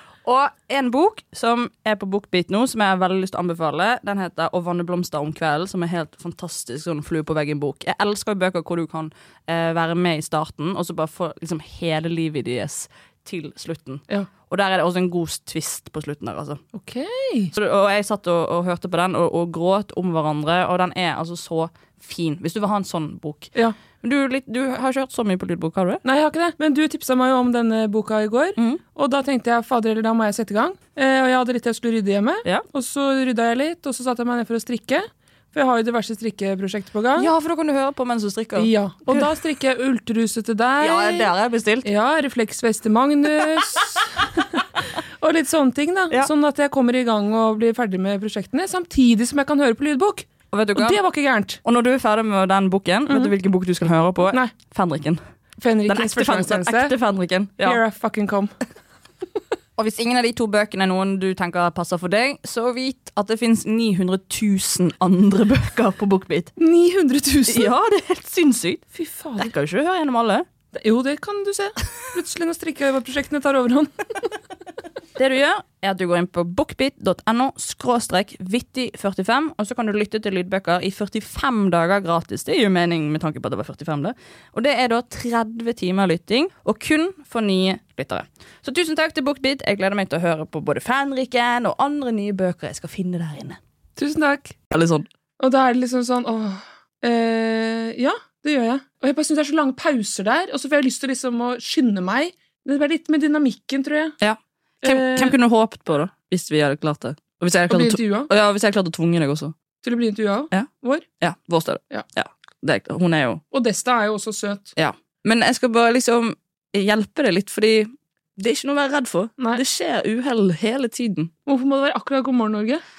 Og en bok som er på BookBeat nå, som jeg har veldig lyst til å anbefale, den heter Å vanne blomster om kvelden, som er helt fantastisk sånn flue på veggen-bok. Jeg elsker jo bøker hvor du kan eh, være med i starten, og så bare få liksom hele livet deres til slutten. Ja. Og der er det også en god twist på slutten der, altså. Ok. Så, det- og jeg satt og, og hørte på den, og, og gråt om hverandre, og den er altså så fin. Hvis du vil ha en sånn bok. Ja. Men du, er litt, du har ikke hørt så mye på lydbok, har du det? Nei, jeg har ikke det. Men du tipsa meg jo om denne boka i går. Mm. Og da tenkte jeg fader eller da må jeg sette i gang. Eh, og jeg hadde litt jeg skulle rydde hjemme. Ja. Og så rydda jeg litt, og så satte jeg meg ned for å strikke. For jeg har jo diverse strikkeprosjekter på gang. Ja, for da kan du høre på mens du strikker. Ja. Og da strikker jeg ultruse til deg. Ja, det har jeg bestilt. Ja, refleksvest til Magnus. og litt sånne ting, da. Ja. Sånn at jeg kommer i gang og blir ferdig med prosjektene, samtidig som jeg kan høre på lydbok. Og vet du Og hva? det var ikke gærent. Og når du er ferdig med den boken, vet du hvilken bok du skal høre på? Nei. Fenriken. Den Fenrikens ekte, Fen- den sånn ekte førstegangstjeneste. Fenriken. Here Ja. I fucking come. Og hvis ingen av de to bøkene er noen du tenker passer for deg, så vit at det fins 900 000 andre bøker på BookBeat. 900 000! Ja, det er helt sinnssykt. Fy fader. Jeg kan jo ikke høre gjennom alle. Jo, det kan du se. Plutselig når strikkeprosjektene tar overhånd. Det du gjør, er at du går inn på bookbit.no skråstrek vittig45, og så kan du lytte til lydbøker i 45 dager gratis. Det gir jo mening med tanke på at det var 45, det. Og det er da 30 timer lytting, og kun for nye lyttere. Så tusen takk til Bookbit. Jeg gleder meg til å høre på både Fanriken og andre nye bøker jeg skal finne der inne. Tusen takk. Eller sånn. Og da er det liksom sånn åh eh, Ja, det gjør jeg. Og jeg bare syns det er så lange pauser der, og så får jeg lyst til liksom å skynde meg. Det er bare litt med dynamikken, tror jeg. Ja. Hvem, Eh, hvem kunne håpet på, da? Hvis vi hadde klart det. Og hvis å jeg hadde bli klart å, intervjua. tv- ja, hvis jeg hadde klart å tvunge deg også. Til å bli intervjua av Ja. vår. Ja, vår støtte. Ja. Det, hun er jo Og Desta er jo også søt. Ja. Men jeg skal bare liksom hjelpe deg litt, fordi det er ikke noe å være redd for. Nei. Det skjer uhell hele tiden. Hvorfor må det være akkurat God morgen, Norge?